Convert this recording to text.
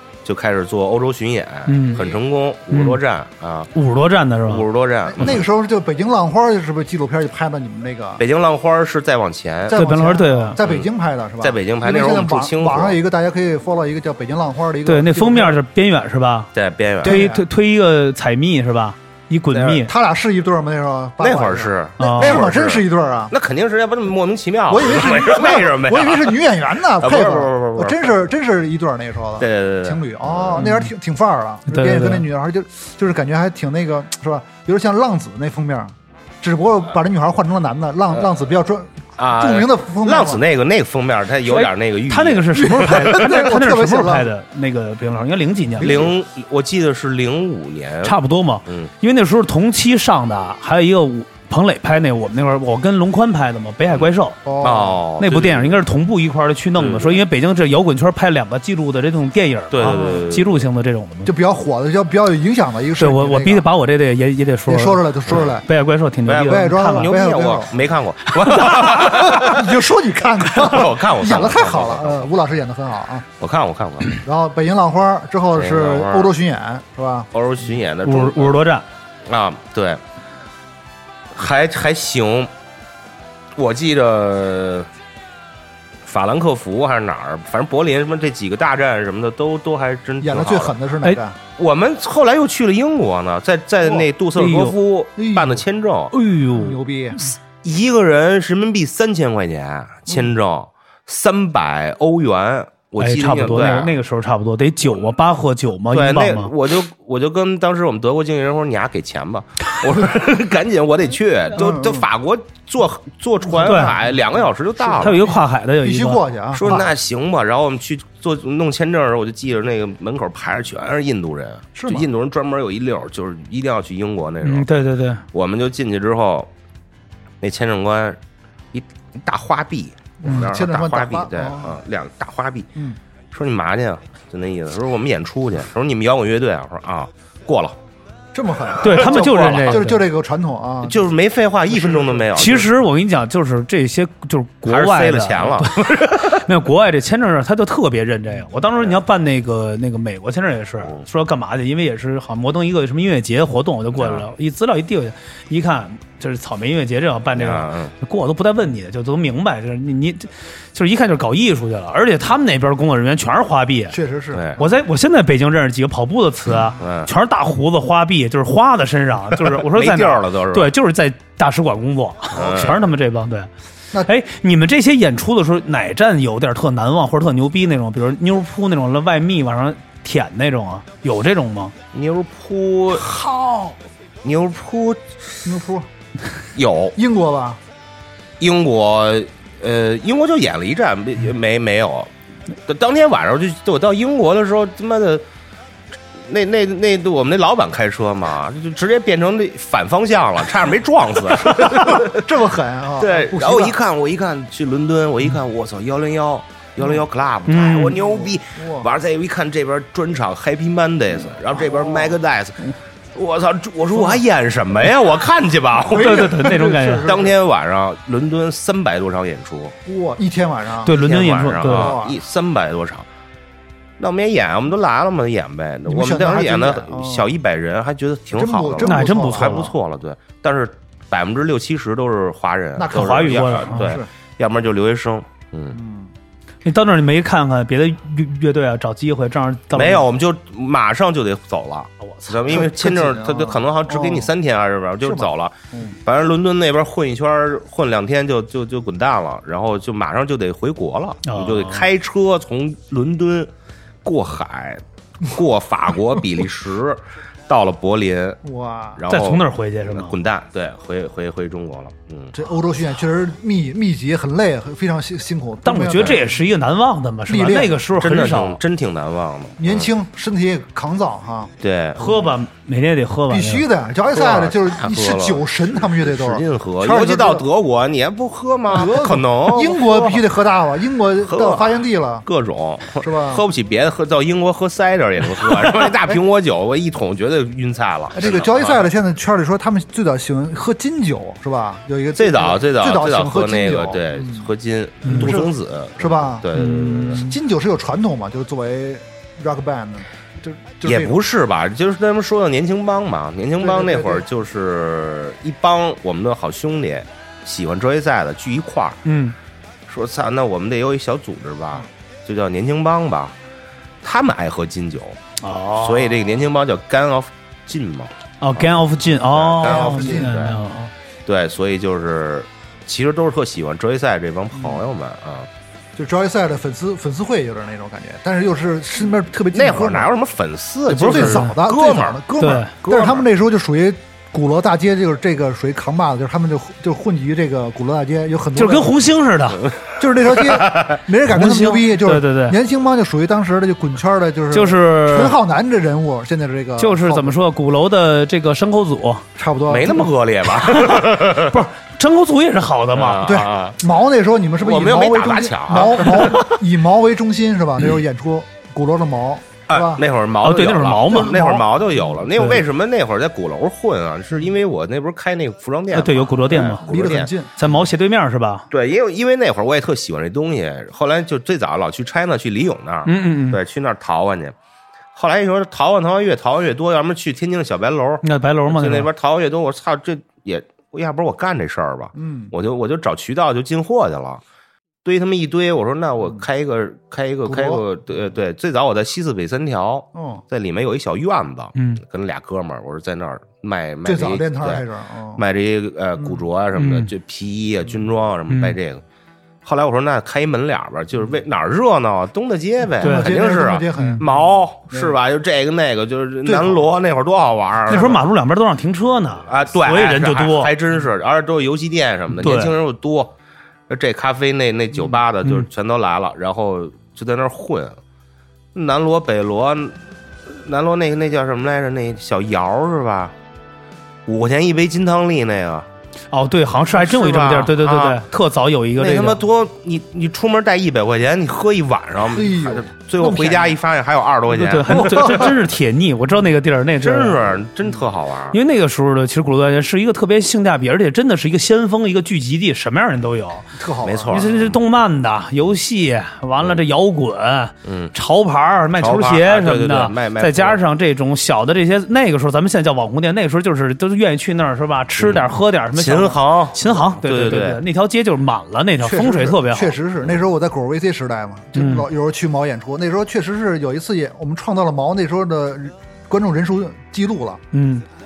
就开始做欧洲巡演，嗯很成功，五十多站、啊，五十多站的是吧？五十多站。嗯那个时候就北京浪花是不是纪录片就拍的你们那个？北京浪花是再往前，在对，本轮对吧？在北京拍的是吧？在北京拍那时因候为我现们在住网清网河上有一个大家可以 follow 一个叫《北京浪花》的一个对，那纪录封面片是边缘是吧？在边缘。推对推推一个彩蜜是吧？一滚蜜他俩是一对儿吗？那时候八那卦会儿的是，啊那会儿真是一对哎儿啊！那肯定是要不然莫名其妙。我以为是为为什么呀？啊我以为是女演员呢，不配是合不是不是不是我真是真是一对儿那时候的对对对对情侣哦，那时候挺挺范儿啊，嗯对对边也跟那对女孩就就是感觉还挺那个是吧？有点像浪子那封面，只不过把这女孩换成了男的，浪浪子比较专呃啊，著名的哎封面嘛浪子那个那个封面，它有点那个寓意。他那个是什么时候拍 的？他那我他那特别是什么时想候到拍的？那个冰老师应该零几年吧，零，我记得是零五年，差不多嘛。嗯，因为那时候同期上的还有一个我彭磊拍那，我们那会儿我跟龙宽拍的嘛，《北海怪兽》哦，哦，那部电影影应该是同步一块儿去弄的，嗯说因为北京这摇滚圈拍两个记录的这种电影，对对对对啊对记录型的这种的嘛。就比较火的，就比较有影响的一个事对情。我我那个必须把我这得也也得说得说出来，就说出 来，北海怪兽挺牛逼的，北海怪兽看看 牛北逼海啊，怪兽我 没看过，你就说你看 看，我看我演的太好了，看呃，吴老师演的很好啊。我看我看过然后《北京浪花》之后是北京浪花欧洲巡演是吧？欧洲巡演的五十五十多站，啊，对，还还行，我记得。法兰克福还是哪儿，反正柏林什么这几个大战什么的都都还真演的最挺好狠的是哪哎个？我们后来又去了英国呢，在在那杜塞尔多夫哎呦办的签证，哎呦，牛逼！一个人人民币三千块钱签证，三百欧元，我哎，记得差不多，对啊那个那个时候差不多得九啊，八或九哦嘛，对，英镑那嘛。我就我就跟当时我们德国经纪人说：“你丫给钱吧！”我说：“ 赶紧，我得去。都”嗯都法国坐坐船对海两个小时就到它有了。一个跨海的，有必一须个过去啊！说啊那行吧，然后我们去做弄签证的时候，我就记着那个门口排着全是印度人，是就吗印度人专门有一溜儿，就是一定要去英国那种嗯，。对对 对，我们就进去之后，那签证官一一大花臂，我们那儿签证大官花大臂花，对，哦啊，两大花臂，嗯，说你嘛去啊？就那意思，说我们演出去，说你们摇滚乐队啊，我说啊，过了，这么狠啊， 对他们就认这个，就是就这个传统啊，就是没废话，一分钟都没有。其实我跟你讲，就是这些就是国还是外塞的了钱了，没有国外这签证上，他就特别认这个。我当时你要办那个那个美国签证也是，嗯说要干嘛去？因为也是好像摩登一个什么音乐节活动，我就过去嗯了，一资料一递过去，一看就是草莓音乐节这要办这个嗯，跟我都不带问你的，就都明白，就是你你就是一看就是搞艺术去了，而且他们那边工作人员全是花臂。确实是。对，我在我现在北京认识几个跑步的词啊嗯，全是大胡子花臂，就是花在身上，就是我说没在哪地儿儿了都是。哎对，就是在大使馆工作，全是他们这帮对。那哎，你们这些演出的时候，哪站有点特难忘或者特牛逼那种？比如妞扑那种，了外密往上舔那种啊，有这种吗？牛扑好，牛扑牛扑，有英国吧，英国，呃，英国就演了一站，没没没有。当天晚上就我到英国的时候，他妈的，那那那我们那老板开车嘛，就直接变成那反方向了，差点没 撞死。这么狠啊！对，不然后习惯，嗯一看，我一看去伦敦，我一看，我操，幺零幺幺零幺 club，哎，嗯我牛逼！哇晚上再一看这边专场 Happy Mondays，然后这哦边 Megadeth，我嗯操，我说我还演什 么呀？我看去吧。对对对，那种感觉。当天晚上伦敦三百多场演出，哇，一天晚上， 对伦敦演出一，天晚对，上啊一三百多场。那我们也演，我们都来了嘛，演呗。们我们选当的时还演真的演哦小一百人，还觉得挺真好不的，真那还真不错啊错还不错了。对，但是百分之六七十都是华人，那都是可华语要多了对啊是，要不然就留学生，嗯。你到那儿你没看看别的乐乐队啊，找机会这样到没有，我们就马上就得走了。我操咱们因为这签这证紧，啊他就可能好像只给你哦三天还是吧，就是吗走了嗯。反正伦敦那边混一圈儿，混两天就就就滚蛋了，然后就马上就得回国了，哦你就得开车从伦敦过海，过法国、比利时，到了柏林，哇，然后再从那儿回去是吗？滚蛋，对，回回回中国了。嗯，这欧洲巡演确实密密集，很累，很非常辛辛苦。但我觉得这也是一个难忘的嘛，是吧？历练那个时候真的很挺少真挺难忘的。年轻，身体也抗造哈，对，喝吧，每天也得喝吧，必须的。摇一赛的就是太喝了是酒神，他们乐队都使是劲喝，圈儿尤其就知到道德国，你还不喝吗？不可能， 英国必须得喝大吧？英国到发源地了，各种是吧喝不起别的，喝到英国喝塞 i 也 能喝，然后那大苹果酒，我一桶绝对晕菜了哎。这个交易啊赛的现在圈里说，他们最早喜欢喝金酒，是吧？有一个最早最最早早最喜早欢喝那金个酒，对嗯喝金独生子是吧嗯对对对对金酒是有传统嘛，就是作为 rock band，就就对，是也这种不是吧？就是他们说的年轻帮嘛，年轻帮对那对对会儿对就是一帮我们的好兄弟，喜欢折叠赛的聚一块儿，嗯，说操，那我们得有一小组织吧，嗯就叫年轻帮吧。他们爱喝金酒，哦所以这个年轻帮叫 Gang of 劲嘛。哦，Gang of Gin，哦 Gang of Gin，嗯对哦哦对，所以就是其实都是特喜欢职业赛这帮朋友们啊。就交易赛的粉丝粉丝会有点那种感觉，但是又是身边特别那会儿哪哪有什么粉丝，不是就最早的哥们最早的儿，哥们儿，但哥们是儿他们那时候就属于鼓楼大街，就是这个属于扛把子，就是他们就就混迹于这个鼓楼大街，有很多就是跟人红星似的，就是那条 街，没人敢跟他们牛逼，红星就是对对对年轻帮就属于当时的就滚圈的，就是就是陈浩南这人物，现在是这个就是怎么说，鼓楼的这个牲口组，差不多没那么恶劣吧？不是牲口组也是好的嘛，对啊毛那时候你们是不是我以们又毛没为打中砸心？抢啊毛毛 以毛为中心是吧？那时候演出鼓楼的毛是啊吧，？那会儿毛哦对就有那会儿了毛嘛那会儿毛就有了。那会对儿为什么那会儿在鼓楼混啊？是因为我那不是开那个服装啊店嘛，对有古着店嘛离对古着得很店。近，在毛斜对面是吧？对，因为因为那会儿我也特喜欢这东西，后来就最早老去 China 去李勇那儿，嗯嗯嗯，对，去那儿淘换去。后来一说淘换淘换越淘换越多，要么去天津的小白楼，那白楼嘛，就那那个边淘越多，我操，这也要不然我干这事儿吧，嗯，我就我就找渠道就进货去了，堆他们一堆，我说那我嗯开一个开一个古着开一个，对对，最早我在西四北三条，哦，在里面有一小院子，嗯，跟俩哥们儿，我说在那儿卖卖最这早一练摊儿对开始，哦卖这些呃古着啊什么的，嗯就皮衣啊、军装啊什么嗯卖这个。后来我说那开一门脸儿吧，就是为哪儿热闹啊，东大街呗，对肯定是东啊大，街嗯很毛是吧？就这个那个，就是南锣那会儿多好玩儿啊。那时候马路两边都让停车呢，啊，对，所以人就多还还真是，而且都是游戏店什么的，对年轻人又多，这咖啡那那酒吧的嗯就是全都来了，然后就在那儿混，南锣北锣，南锣那个那叫什么来着？那小窑是吧？五块钱一杯金汤力那个，哦，对，好像是还真有一种地是儿，吧对对对对啊，特早有一个那这他妈个，多，你你出门带一百块钱，你喝一晚上哎呦，最后回家一发现还有二十多块对钱，对，还对这真是铁腻，我知道那个地儿，那个地真儿。是真特好玩儿。因为那个时候的，其实鼓楼大街是一个特别性价比，而且真的是一个先锋，一个聚集地，什么样人都有。特好玩，没错你嗯这这动漫的、游戏，完了这摇滚，嗯，潮牌儿卖球潮牌鞋儿啊什么对对的对卖，卖再加服上这种小的这些，那个时候咱们现在叫网红店，那个时候就是都是愿意去那儿是吧？吃点儿喝点儿什么小琴行，琴行，对对对对对，那条街就是满了，那条确实风水是特别好，确实是那时候我在果儿 VC 时代嘛，就嗯老有时候去毛演出，那时候确实是有一次也我们创造了毛那时候的观众人数记录了，嗯，